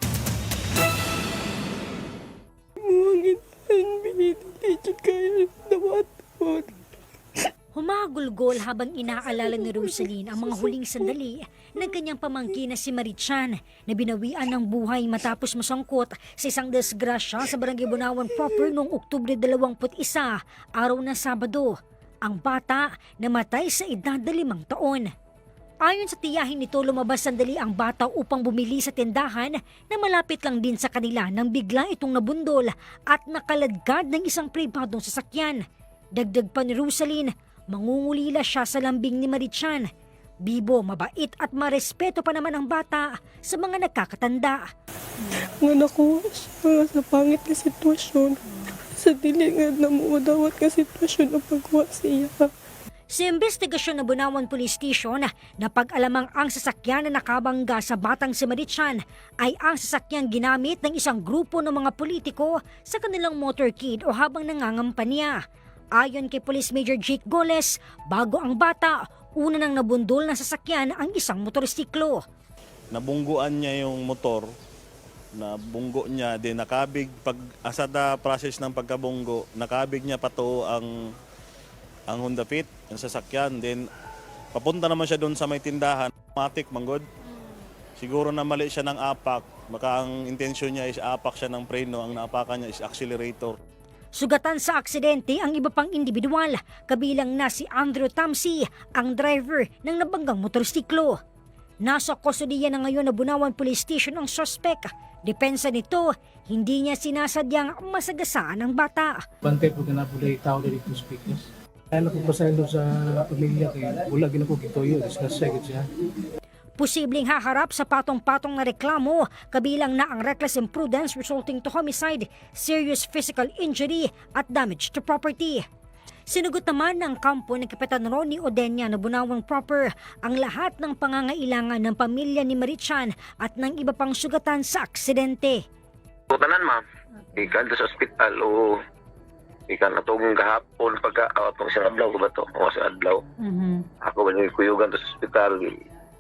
Humagulgol habang inaalala ni Rosaline ang mga huling sandali ng kanyang pamangkin na si Marichan na binawian ng buhay matapos masangkot sa isang desgrasya sa Barangay Bunawan proper noong Oktubre 21, araw ng Sabado. Ang bata namatay sa edad na limang taon. Ayon sa tiyahin nito, lumabas sandali ang bata upang bumili sa tindahan na malapit lang din sa kanila nang bigla itong nabundol at nakaladkad ng isang pribadong sasakyan. Dagdag pa ni Rosaline, mangungulila siya sa lambing ni Marichan. Bibo, mabait at marespeto pa naman ang bata sa mga nagkakatanda. nga nakuha siya sa pangit na sitwasyon. Sa dili nga namuudawat nga sitwasyon ang pagkuha siya. Sa investigasyon ng Bunawan Police Station, napag-alamang ang sasakyan na nakabangga sa batang si Marichan ay ang sasakyang ginamit ng isang grupo ng mga politiko sa kanilang motorcade o habang nangangampanya. Ayon kay Police Major Jake Goles, bago ang bata, una nang nabundol na sasakyan ang isang motorsiklo. nabungguan niya yung motor na bunggo niya din nakabig pag asada process ng pagkabunggo nakabig niya pato ang ang Honda Fit yung sasakyan. Then papunta naman siya doon sa may tindahan matik manggod. Siguro na mali siya ng apak. Baka ang intensyon niya is apak siya ng preno ang naapakan niya is accelerator Sugatan sa aksidente ang iba pang individual, kabilang na si Andrew Tamsi, ang driver ng nabanggang motorsiklo. Nasa kustodiya na ngayon na Bunawan Police Station ang suspect. Depensa nito, hindi niya sinasadyang masagasaan ang bata. Bantay po na po tao dito speakers. Kaya na po pasaylo sa pamilya kay wala gina ko kitoyo discuss sa siya. Posibleng haharap sa patong-patong na reklamo, kabilang na ang reckless imprudence resulting to homicide, serious physical injury at damage to property. Sinugot naman ng kampo ng Kapitan Ronnie Odenya na Bunawang proper ang lahat ng pangangailangan ng pamilya ni Marichan at ng iba pang sugatan sa aksidente. Tanan ma'am. Ikan sa ospital o ikan na tong gahapon pagka awat mo sa adlaw ko ba to? O sa adlaw. Ako ba yung kuyugan sa ospital.